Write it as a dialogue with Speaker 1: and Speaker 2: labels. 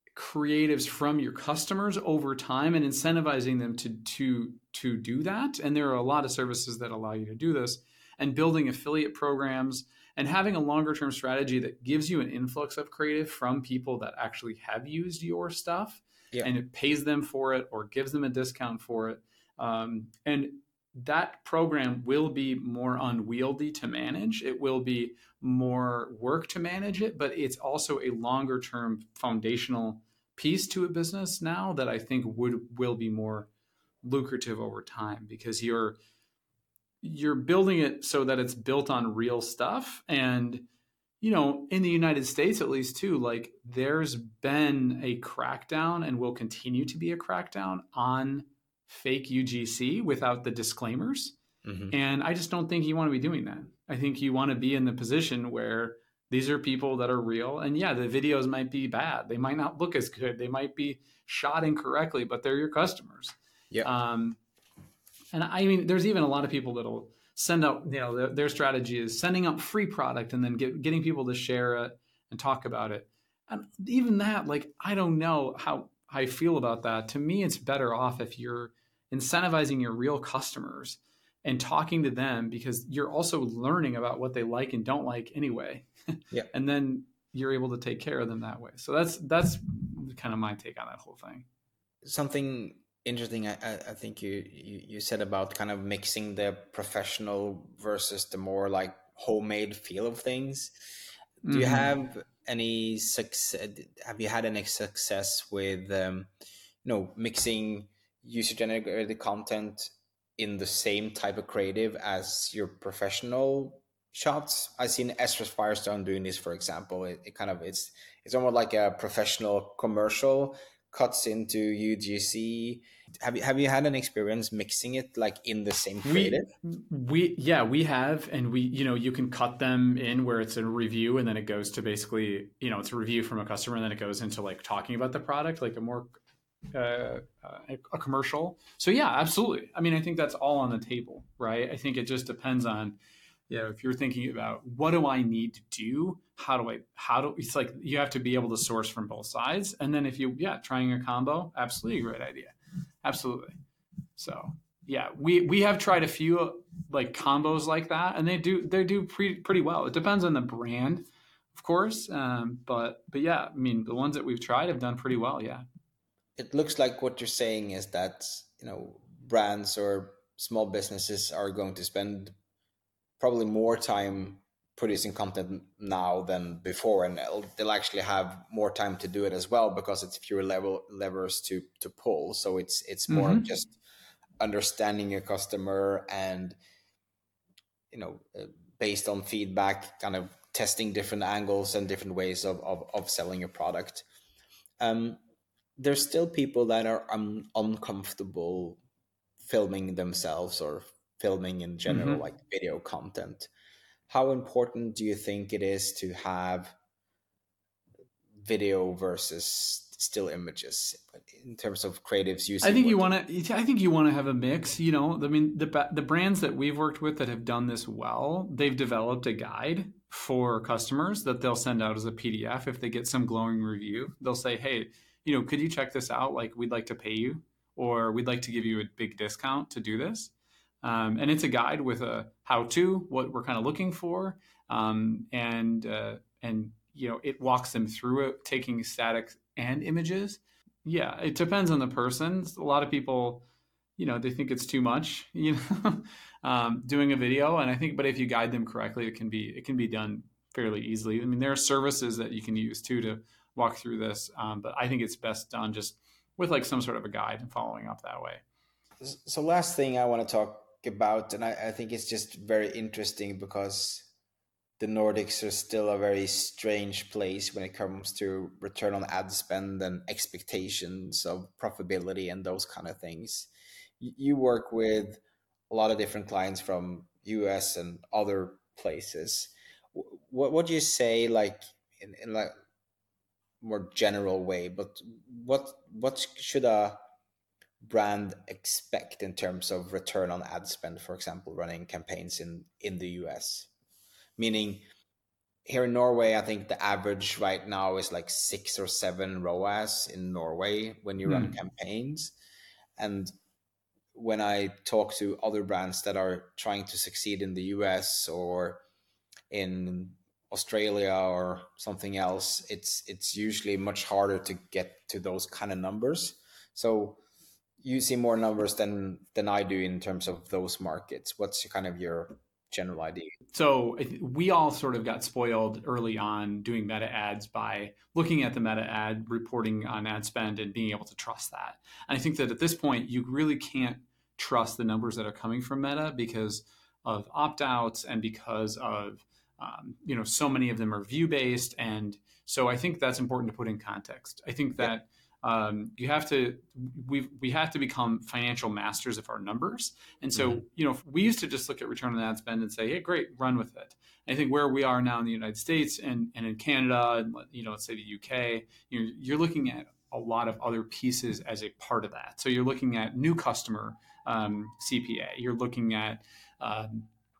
Speaker 1: creatives from your customers over time and incentivizing them to to to do that. And there are a lot of services that allow you to do this. And building affiliate programs and having a longer term strategy that gives you an influx of creative from people that actually have used your stuff yeah. and it pays them for it or gives them a discount for it. Um, and that program will be more unwieldy to manage. It will be more work to manage it, but it's also a longer term foundational piece to a business now that I think would will be more lucrative over time because you're you're building it so that it's built on real stuff and you know in the United States at least too like there's been a crackdown and will continue to be a crackdown on fake UGC without the disclaimers. Mm-hmm. And I just don't think you want to be doing that. I think you want to be in the position where these are people that are real. And yeah, the videos might be bad. They might not look as good. They might be shot incorrectly, but they're your customers.
Speaker 2: Yeah. Um,
Speaker 1: and I mean, there's even a lot of people that'll send out, you know, their, their strategy is sending out free product and then get, getting people to share it and talk about it. And even that, like, I don't know how I feel about that. To me, it's better off if you're incentivizing your real customers and talking to them because you're also learning about what they like and don't like anyway.
Speaker 2: Yeah.
Speaker 1: and then you're able to take care of them that way. So that's that's kind of my take on that whole thing.
Speaker 2: Something interesting I, I think you, you you said about kind of mixing the professional versus the more like homemade feel of things. Do mm-hmm. you have any success? Have you had any success with um, you know mixing user generated content in the same type of creative as your professional shots. I've seen Esdras Firestone doing this, for example. It, it, kind of it's it's almost like a professional commercial cuts into UGC. Have you have you had an experience mixing it like in the same creative?
Speaker 1: We, we yeah we have, and we you know you can cut them in where it's a review, and then it goes to basically you know it's a review from a customer, and then it goes into like talking about the product, like a more uh, uh, a commercial. So yeah, absolutely. I mean, I think that's all on the table, right? I think it just depends on you know if you're thinking about what do i need to do how do i how do it's like you have to be able to source from both sides and then if you yeah trying a combo absolutely great idea absolutely so yeah we we have tried a few like combos like that and they do they do pretty pretty well it depends on the brand of course um, but but yeah i mean the ones that we've tried have done pretty well yeah
Speaker 2: it looks like what you're saying is that you know brands or small businesses are going to spend probably more time producing content now than before and they'll actually have more time to do it as well because it's fewer level levers to to pull so it's it's more mm-hmm. just understanding your customer and you know uh, based on feedback kind of testing different angles and different ways of of, of selling your product um, there's still people that are um, uncomfortable filming themselves or filming in general, mm-hmm. like video content. How important do you think it is to have video versus still images in terms of creatives using?
Speaker 1: I think you want to. I think you want to have a mix. You know, I mean, the the brands that we've worked with that have done this well, they've developed a guide for customers that they'll send out as a PDF if they get some glowing review. They'll say, "Hey, you know, could you check this out? Like, we'd like to pay you." Or we'd like to give you a big discount to do this um, and it's a guide with a how-to, what we're kind of looking for, um, and uh, and you know it walks them through it, taking static and images. Yeah, it depends on the person. A lot of people, you know, they think it's too much, you know, um, doing a video. And I think, but if you guide them correctly, it can be it can be done fairly easily. I mean, there are services that you can use too to walk through this, um, but I think it's best done just with like some sort of a guide and following up that way.
Speaker 2: So, last thing I want to talk about, and I, I think it's just very interesting because the Nordics are still a very strange place when it comes to return on ad spend and expectations of profitability and those kind of things. You work with a lot of different clients from US and other places. What do you say like in, in like more general way, but what what should a brand expect in terms of return on ad spend, for example, running campaigns in, in the US? Meaning, here in Norway, I think the average right now is like six or seven ROAS in Norway when you mm. run hmm. campaigns. And when I talk to other brands that are trying to succeed in the US or in Australia or something else, it's it's usually much harder to get to those kind of numbers. So you see more numbers than than I do in terms of those markets. What's kind of your general idea?
Speaker 1: So we all sort of got spoiled early on doing meta ads by looking at the meta ad reporting on ad spend and being able to trust that. And I think that at this point you really can't trust the numbers that are coming from meta because of opt outs and because of um, you know so many of them are view based and so I think that's important to put in context. I think that. Um, you have to we we have to become financial masters of our numbers and so mm-hmm. you know we used to just look at return on ad spend and say hey great run with it i think where we are now in the united states and, and in canada and you know let's say the uk you're, you're looking at a lot of other pieces as a part of that so you're looking at new customer um, cpa you're looking at um,